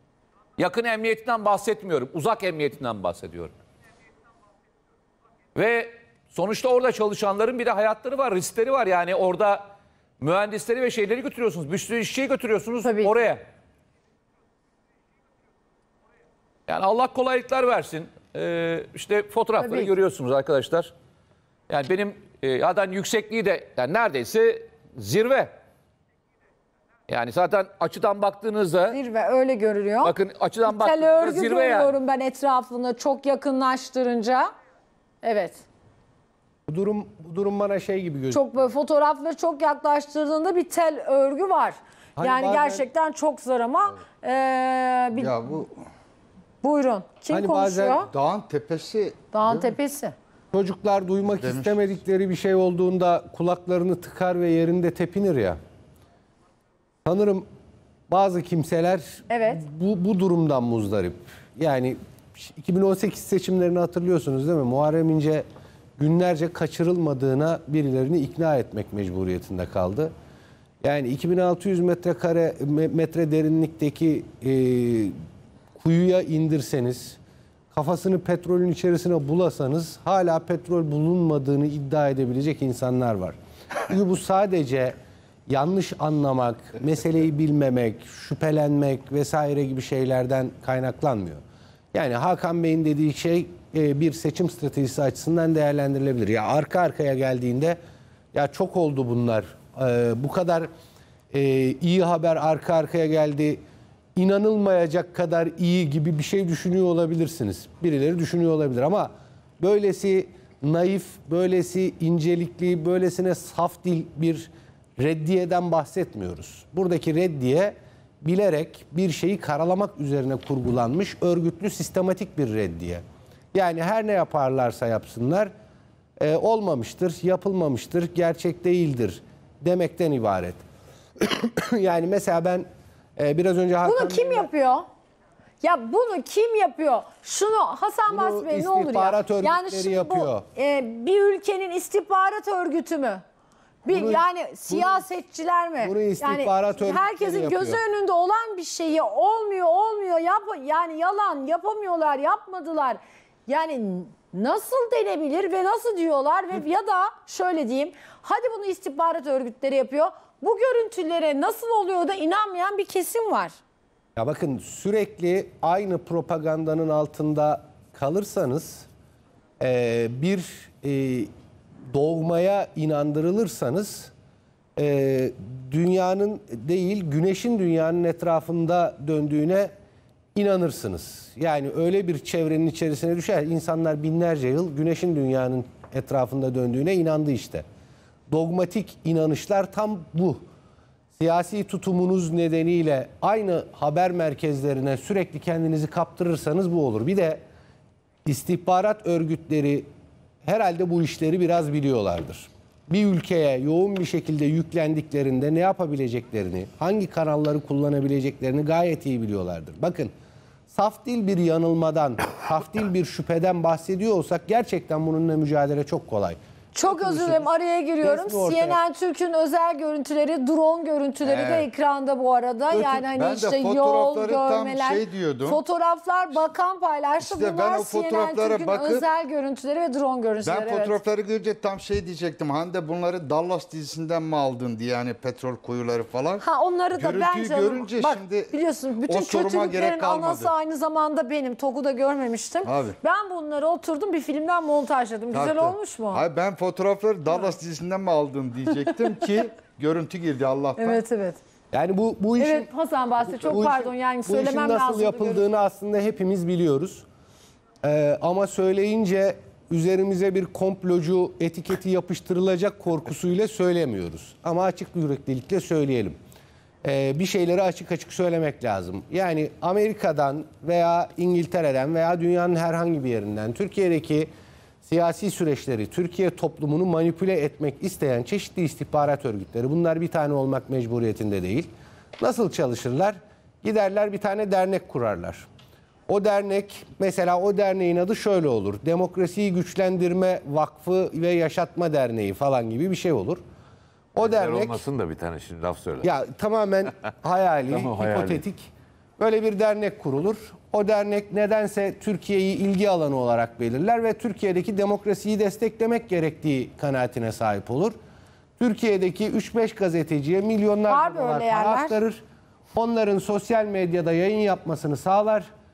Yakın emniyetinden bahsetmiyorum. Uzak emniyetinden bahsediyorum. Ve sonuçta orada çalışanların bir de hayatları var, riskleri var. Yani orada mühendisleri ve şeyleri götürüyorsunuz. Bir sürü işçiyi götürüyorsunuz Tabii oraya. Yani Allah kolaylıklar versin. Ee, işte fotoğrafları Tabii. görüyorsunuz arkadaşlar. Yani benim e, zaten yüksekliği de yani neredeyse zirve. Yani zaten açıdan baktığınızda Zirve öyle görülüyor. bakın açıdan Tel baktığınızda örgü zirve yani. görüyorum ben etrafında çok yakınlaştırınca. Evet. Bu durum bu durum bana şey gibi gözüküyor. Çok böyle fotoğrafları çok yaklaştırdığında bir tel örgü var. Hani yani bazen- gerçekten çok zor ama eee, bir, Ya bu buyurun. Kim Hani konuşuyor? bazen dağın tepesi Dağın tepesi. Çocuklar duymak istemedikleri bir şey olduğunda kulaklarını tıkar ve yerinde tepinir ya. Sanırım bazı kimseler Evet. bu, bu durumdan muzdarip. Yani 2018 seçimlerini hatırlıyorsunuz değil mi? Muharrem İnce günlerce kaçırılmadığına birilerini ikna etmek mecburiyetinde kaldı. Yani 2600 metrekare me- metre derinlikteki e, kuyuya indirseniz, kafasını petrolün içerisine bulasanız hala petrol bulunmadığını iddia edebilecek insanlar var. Çünkü bu sadece yanlış anlamak, meseleyi bilmemek, şüphelenmek vesaire gibi şeylerden kaynaklanmıyor. Yani Hakan Bey'in dediği şey e, bir seçim stratejisi açısından değerlendirilebilir. Ya arka arkaya geldiğinde ya çok oldu bunlar. e, bu kadar e, iyi haber arka arkaya geldi. İnanılmayacak kadar iyi gibi bir şey düşünüyor olabilirsiniz. Birileri düşünüyor olabilir ama böylesi naif, böylesi incelikli, böylesine saf dil bir reddiyeden bahsetmiyoruz. Buradaki reddiye bilerek bir şeyi karalamak üzerine kurgulanmış örgütlü sistematik bir reddiye. Yani her ne yaparlarsa yapsınlar e, olmamıştır, yapılmamıştır, gerçek değildir demekten ibaret. yani mesela ben e, biraz önce Hakan Bunu kim Bey'le- yapıyor? Ya bunu kim yapıyor? Şunu Hasan Bunu Basri Bey ne olur ya. istihbarat örgütleri Yani şimdi yapıyor. bu e, bir ülkenin istihbarat örgütü mü? Bir Bunu- yani siyasetçiler mi? bunu istihbarat yani örgütleri herkesin gözü yapıyor. önünde olan bir şeyi olmuyor olmuyor yap yani yalan yapamıyorlar yapmadılar. Yani nasıl denebilir ve nasıl diyorlar ve ya da şöyle diyeyim hadi bunu istihbarat örgütleri yapıyor. Bu görüntülere nasıl oluyor da inanmayan bir kesim var. Ya bakın sürekli aynı propagandanın altında kalırsanız e, bir e, dogmaya inandırılırsanız e, dünyanın değil güneşin dünyanın etrafında döndüğüne inanırsınız. Yani öyle bir çevrenin içerisine düşer insanlar binlerce yıl güneşin dünyanın etrafında döndüğüne inandı işte. Dogmatik inanışlar tam bu siyasi tutumunuz nedeniyle aynı haber merkezlerine sürekli kendinizi kaptırırsanız bu olur. Bir de istihbarat örgütleri herhalde bu işleri biraz biliyorlardır. Bir ülkeye yoğun bir şekilde yüklendiklerinde ne yapabileceklerini, hangi kanalları kullanabileceklerini gayet iyi biliyorlardır. Bakın saf dil bir yanılmadan, saf dil bir şüpheden bahsediyor olsak gerçekten bununla mücadele çok kolay. Çok özür dilerim araya giriyorum. Resmi ortaya- CNN Türk'ün özel görüntüleri, drone görüntüleri de Evet. ekranda bu arada. Götür- yani hani ben de işte yol fotoğrafları tam görmeler. şey diyordum. Fotoğraflar bakan paylaştı. İşte ben Bunlar o CNN fotoğraflara Türk'ün bakıp- özel görüntüleri ve drone görüntüleri. Ben evet. fotoğrafları görünce tam şey diyecektim. Hande bunları Dallas dizisinden mi aldın diye yani petrol kuyuları falan. Ha onları da ben Görüntüyü canım. görünce Bak şimdi biliyorsun bütün o soruma kötülüklerin gerek kalmadı. anası aynı zamanda benim. TOG'u da görmemiştim. Abi. Ben bunları oturdum bir filmden montajladım. Güzel tabii. olmuş mu? Hayır ben fotoğrafları Dallas dizisinden mi aldın diyecektim ki görüntü girdi Allah'tan. Evet evet. Yani bu bu işin Evet Hasan Bahsi çok Bu işin- pardon yani bu söylemem işin nasıl lazım. yapıldığını aslında hepimiz biliyoruz. Ee, ama söyleyince üzerimize bir komplocu etiketi yapıştırılacak korkusuyla söylemiyoruz. Ama açık yüreklilikle söyleyelim. Ee, bir şeyleri açık açık söylemek lazım. Yani Amerika'dan veya İngiltere'den veya dünyanın herhangi bir yerinden Türkiye'deki siyasi süreçleri, Türkiye toplumunu manipüle etmek isteyen çeşitli istihbarat örgütleri, bunlar bir tane olmak mecburiyetinde değil. Nasıl çalışırlar? Giderler bir tane dernek kurarlar. O dernek mesela o derneğin adı şöyle olur. Demokrasiyi Güçlendirme Vakfı ve Yaşatma Derneği falan gibi bir şey olur. O Der dernek olmasın da bir tane şimdi laf söyle. ya tamamen hayali, Tamam, hayali. hipotetik. Böyle bir dernek kurulur. O dernek nedense Türkiye'yi ilgi alanı olarak belirler ve Türkiye'deki demokrasiyi desteklemek gerektiği kanaatine sahip olur. Türkiye'deki 3-5 gazeteciye milyonlarca dolar para aktarır. Onların sosyal medyada yayın yapmasını sağlar.